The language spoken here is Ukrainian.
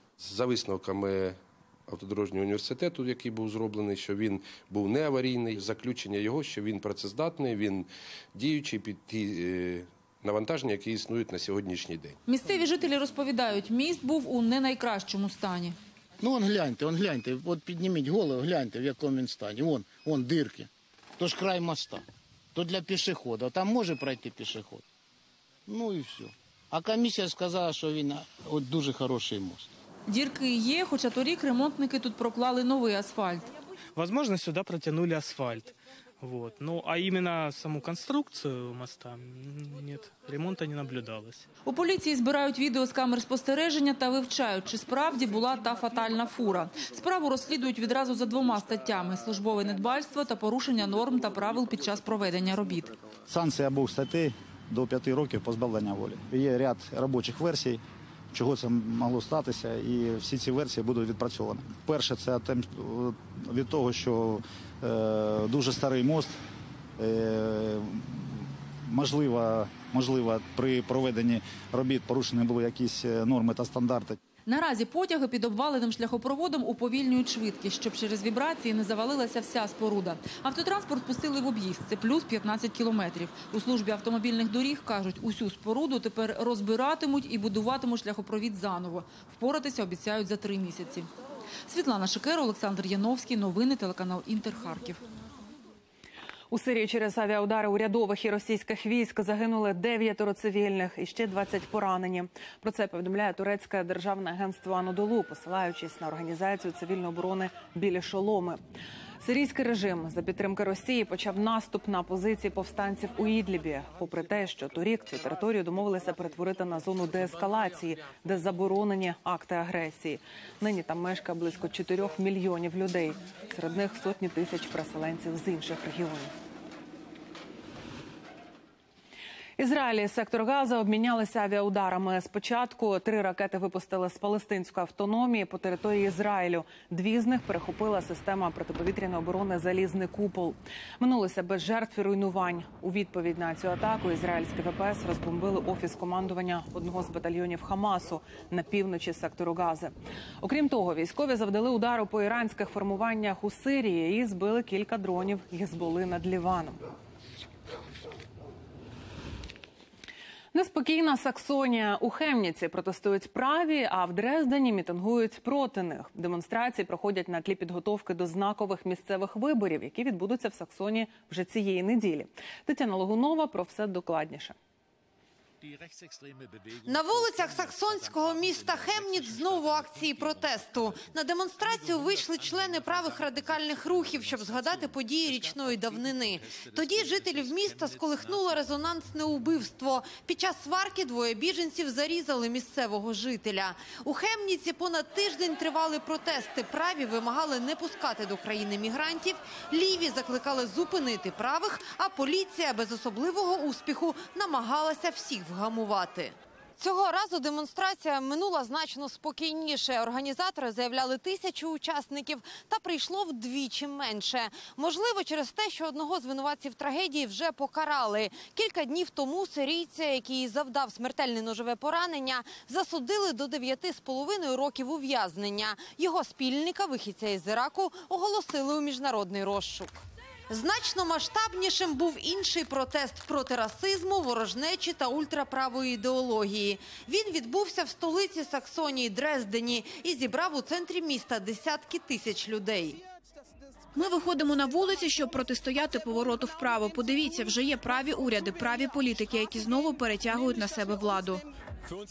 За висновками автодорожнього університету, який був зроблений, що він був не аварійний. Заключення його, що він працездатний, він діючий під ті е, навантаження, які існують на сьогоднішній день. Місцеві жителі розповідають, міст був у не найкращому стані. Ну, он гляньте, он гляньте, от підніміть голову, гляньте, в якому він стані. Вон, вон дирки. То ж край моста. То для пішохода. Там може пройти пішоход. Ну і все. А комісія сказала, що він от дуже хороший мост. Дірки є, хоча торік ремонтники тут проклали новий асфальт. Возможно, сюда протянули асфальт. Вот. Ну, а именно саму конструкцию моста нет, ремонта не наблюдалось. У поліції збирають відео з камер спостереження та вивчають, чи справді була та фатальна фура. Справу розслідують відразу за двома статтями: службове недбальство та порушення норм та правил під час проведення робіт. Санкція обох статей до п'яти років позбавлення волі. Є ряд робочих версій, чого це могло статися, і всі ці версії будуть відпрацьовані. Перше, це тем- від того, що е, дуже старий мост. Е, можливо, можливо, при проведенні робіт порушені були якісь е, норми та стандарти. Наразі потяги під обваленим шляхопроводом уповільнюють швидкість, щоб через вібрації не завалилася вся споруда. Автотранспорт пустили в об'їзд. Це плюс 15 кілометрів. У службі автомобільних доріг кажуть, усю споруду тепер розбиратимуть і будуватимуть шляхопровід заново. Впоратися обіцяють за три місяці. Світлана Шикера, Олександр Яновський. Новини телеканал Інтер Харків. У Сирії через авіаудари урядових і російських військ загинули дев'ятеро цивільних і ще 20 поранені. Про це повідомляє турецьке державне агентство Анодолу, посилаючись на організацію цивільної оборони білі шоломи. Сирійський режим за підтримки Росії почав наступ на позиції повстанців у Ідлібі, попри те, що торік цю територію домовилися перетворити на зону деескалації, де заборонені акти агресії. Нині там мешкає близько 4 мільйонів людей. Серед них сотні тисяч переселенців з інших регіонів. Ізраїль і сектор Газа обмінялися авіаударами. Спочатку три ракети випустили з палестинської автономії по території Ізраїлю. Дві з них перехопила система протиповітряної оборони Залізний купол. Минулося без жертв і руйнувань. У відповідь на цю атаку ізраїльські ВПС розбомбили офіс командування одного з батальйонів Хамасу на півночі сектору Гази. Окрім того, військові завдали удару по іранських формуваннях у Сирії і збили кілька дронів Гізболи над Ліваном. Неспокійна Саксонія у Хемніці протестують праві, а в Дрездені мітингують проти них. Демонстрації проходять на тлі підготовки до знакових місцевих виборів, які відбудуться в Саксонії вже цієї неділі. Тетяна Логунова про все докладніше. На вулицях саксонського міста Хемніц знову акції протесту. На демонстрацію вийшли члени правих радикальних рухів, щоб згадати події річної давнини. Тоді жителів міста сколихнуло резонансне убивство. Під час сварки двоє біженців зарізали місцевого жителя. У Хемніці понад тиждень тривали протести. Праві вимагали не пускати до країни мігрантів. Ліві закликали зупинити правих, а поліція без особливого успіху намагалася всіх вгамувати. Цього разу демонстрація минула значно спокійніше. Організатори заявляли тисячу учасників, та прийшло вдвічі менше. Можливо, через те, що одного з винуватців трагедії вже покарали. Кілька днів тому сирійця, який завдав смертельне ножове поранення, засудили до 9,5 років ув'язнення. Його спільника, вихідця із Іраку, оголосили у міжнародний розшук. Значно масштабнішим був інший протест проти расизму, ворожнечі та ультраправої ідеології. Він відбувся в столиці Саксонії Дрездені і зібрав у центрі міста десятки тисяч людей. Ми виходимо на вулиці, щоб протистояти повороту вправо. Подивіться, вже є праві уряди, праві політики, які знову перетягують на себе владу.